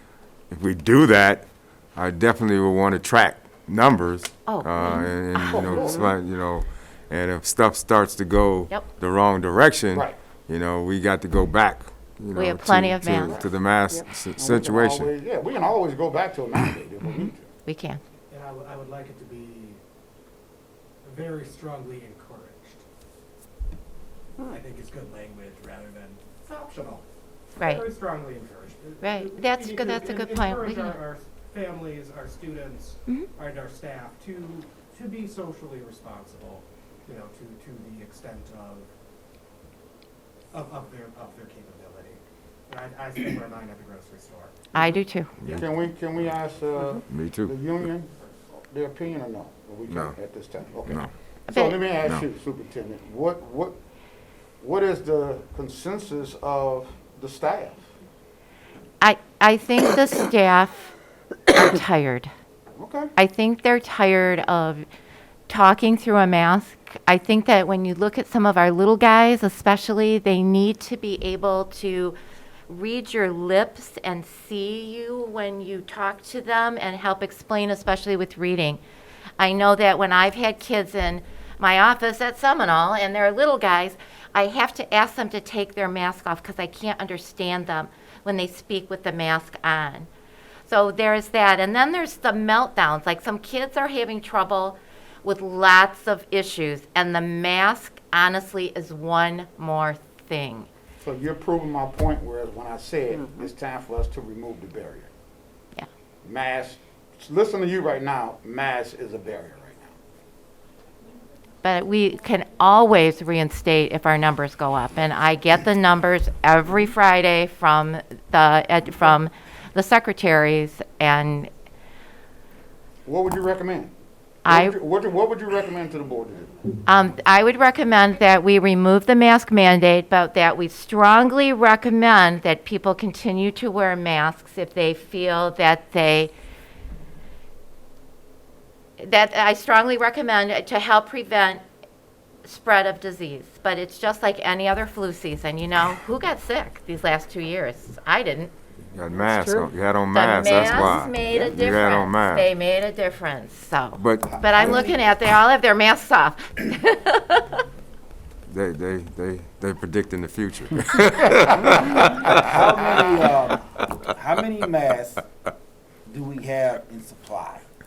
if we do that, I definitely would want to track numbers. Oh. uh, and, and, you Oh, know, yeah. it's like, you know, and if stuff starts to go Yep. the wrong direction, Right. you know, we got to go back. You know, We have plenty to, of to- masks. to the mask si- And we can situation. always- Yeah, we can always go back to a mandate if we need to. We can. And I would, I would like it to be very strongly encouraged. Hmm. I think it's good language rather than it's optional. Right. Very strongly encouraged. It- Right. it- we That's need good- to that's a en- good point. We Encourage can- Mm-hmm. our, our families, our students, and our staff to, to be socially responsible, you know, to, to the extent of, of, of their, of their capability. And I, I spend my mind at the grocery store. I do too. Can we, can we ask uh, Me the too. union their opinion or no? Or we No. can't at this time? Okay. No. So But- let me No. ask you, Superintendent, what, what, what is the consensus of the staff? I, I think the staff are tired. Okay, I think they're tired of talking through a mask. I think that when you look at some of our little guys, especially, they need to be able to read your lips and see you when you talk to them and help explain, especially with reading. I know that when I've had kids in my office at Seminole and they're little guys, I have to ask them to take their mask off because I can't understand them when they speak with the mask on. So there's that. And then there's the meltdowns. Like some kids are having trouble with lots of issues, and the mask honestly is one more thing. so you're proving my point, whereas when I said it's time for us to remove the barrier. Mm-hmm. Yeah. Mass, listen to you right now, mass is a barrier right now. But we can always reinstate if our numbers go up. And I get the numbers every Friday from the ed, from the secretaries, and What would you recommend? What I- would you- What, do- what would you recommend to the board to do? Um, I would recommend that we remove the mask mandate, but that we strongly recommend that people continue to wear masks if they feel that they, that I strongly recommend to help prevent spread of disease. But it's just like any other flu season, you know? Who got sick these last two years? I didn't. You had masks on, you had on The masks, that's why. masks made a You had on difference. They masks. made a difference, so. But But I'm looking at, they all have their masks off. they, they, they, they predicting the future. How many, um, how many masks do we have in supply?